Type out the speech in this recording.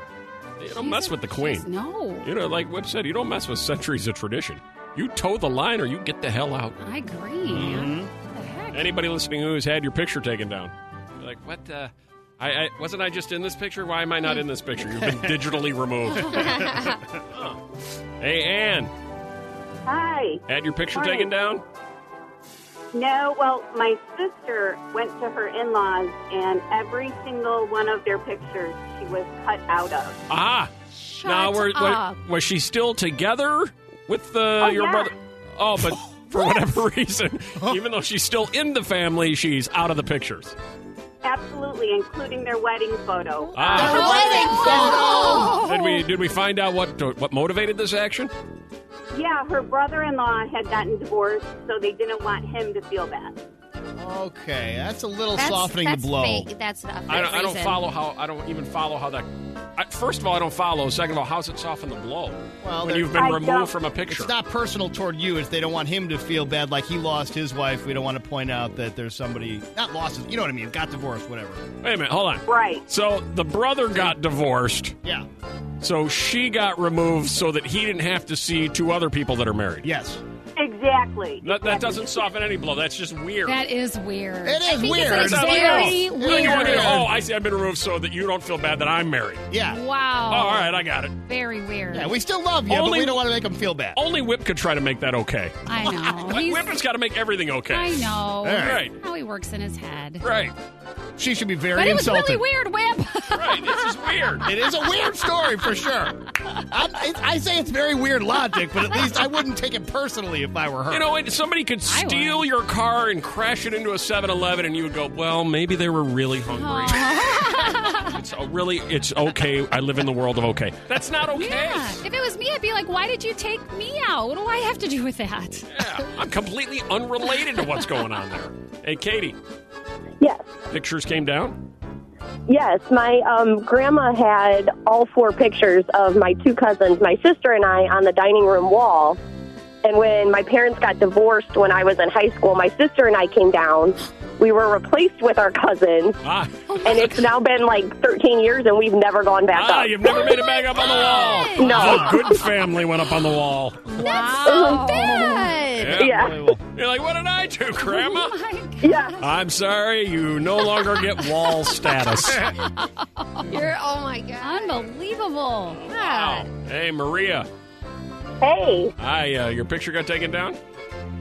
You don't mess with the queen. No. You know, like Whip said, you don't mess with centuries of tradition. You toe the line or you get the hell out. I agree. Mm-hmm. Anybody listening who has had your picture taken down, you're like, what the? I, I wasn't I just in this picture? Why am I not in this picture? You've been digitally removed. hey, Anne, Hi. had your picture Morning. taken down? No, well, my sister went to her in laws, and every single one of their pictures she was cut out of. Ah, now we're, up. we're- was she still together with the Oh, your yeah. brother? Oh, but for whatever reason, even though she's still in the family, she's out of the pictures. Absolutely, including their wedding photo. Ah. Their wedding photo! Did we did we find out what what motivated this action? Yeah, her brother in law had gotten divorced, so they didn't want him to feel bad. Okay, that's a little That's- softening that's the blow. fake. That's not. I don't, I don't follow how I don't even follow how that. I, first of all, I don't follow. Second of all, how's it soften the blow when there- you've been removed from a picture? It's not personal toward you. It's they don't want him to feel bad like he lost his wife. We don't want to point out that there's somebody not lost. His, you know what I mean? Got divorced, whatever. Wait a minute, hold on. Right. So the brother got divorced. Yeah. So she got removed so that he didn't have to see two other people that are married. Yes. Exactly. That, that doesn't soften any blow. That's just weird. That is weird. It I is think weird. It's It's not like like, very oh, weird. you want me to- oh, I see. I've been removed so that you don't feel bad that I'm married. Yeah. Wow. Oh, all right. I got it. Very weird. Yeah, we still love you, but Only- Oh. we don't want to make them feel bad. Only Whip could try to make that okay. I know. Like, He's- Whip has got to make everything okay. I know. All right. How he works in his head. Right. She should be very But it was insulted. really weird, Whip. right. This is weird. It is a weird story for sure. I'm, it, I say it's very weird logic, but at least I wouldn't take it personally if I were her. You know, and somebody could steal your car and crash it into a 7-Eleven, and you would go, "Well, maybe they were really hungry." it's oh, really, it's okay. I live in the world of okay. That's not okay. Yeah. If it was me, I'd be like, why did you take me out? What do I have to do with that? I'm completely unrelated to what's going on there. Hey, Katie. Yes. Pictures came down. Yes, my um, grandma had all four pictures of my two cousins, my sister and I, on the dining room wall. And when my parents got divorced when I was in high school, my sister and I came down. We were replaced with our cousins. Ah. and it's now been like 13 years, and we've never gone back Ah, up. you've never made it back up on the wall. No. The good family went up on the wall. Oh, Wow. Yeah. Oh You're like, what did I do, Grandma? Yeah. I'm sorry, you no longer get wall status. You're, oh my God. Unbelievable. Wow. Hey, Maria. Hey, Hi, uh, your picture got taken down?